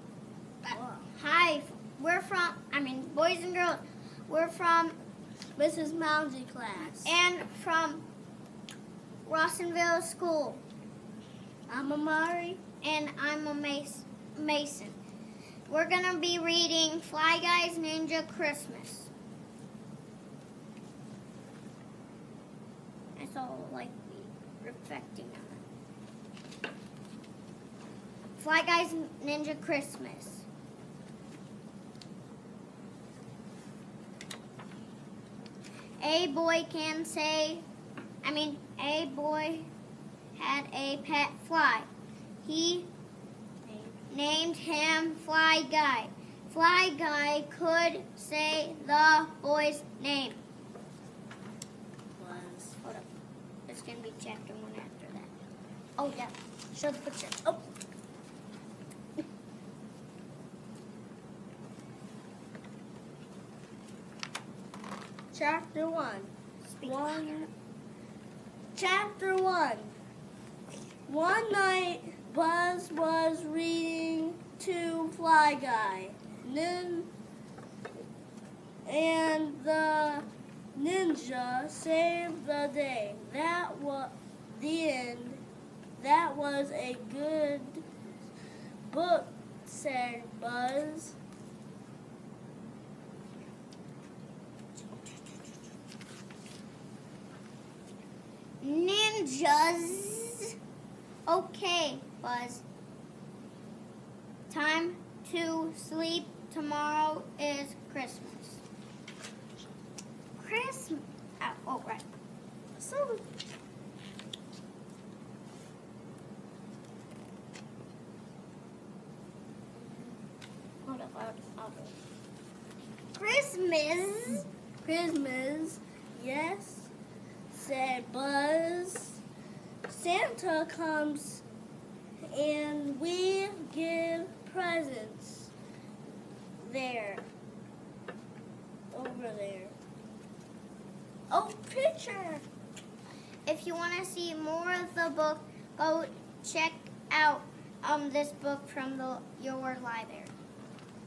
Uh, hi, we're from. I mean, boys and girls. We're from Mrs. Mounsey class. and from Rawsonville School, I'm Amari. and I'm a Mas- Mason. We're gonna be reading Fly Guys Ninja Christmas. I saw like reflecting on it. Fly Guys Ninja Christmas. A boy can say, I mean, a boy had a pet fly. He named him Fly Guy. Fly Guy could say the boy's name. Was. Hold up. It's going to be chapter one after that. Oh, yeah. Show the picture. Oh. Chapter 1. One. Chapter 1. One night, Buzz was reading to Fly Guy. Nin- and the ninja saved the day. That was the end. That was a good book, said Buzz. Ninjas. Okay, Buzz. Time to sleep. Tomorrow is Christmas. Christmas. Oh, oh right. So Hold up. I'll, I'll. Christmas. Christmas, yes, said Buzz. Santa comes and we give presents there. Over there. Oh, picture! If you want to see more of the book, go check out um this book from the your library.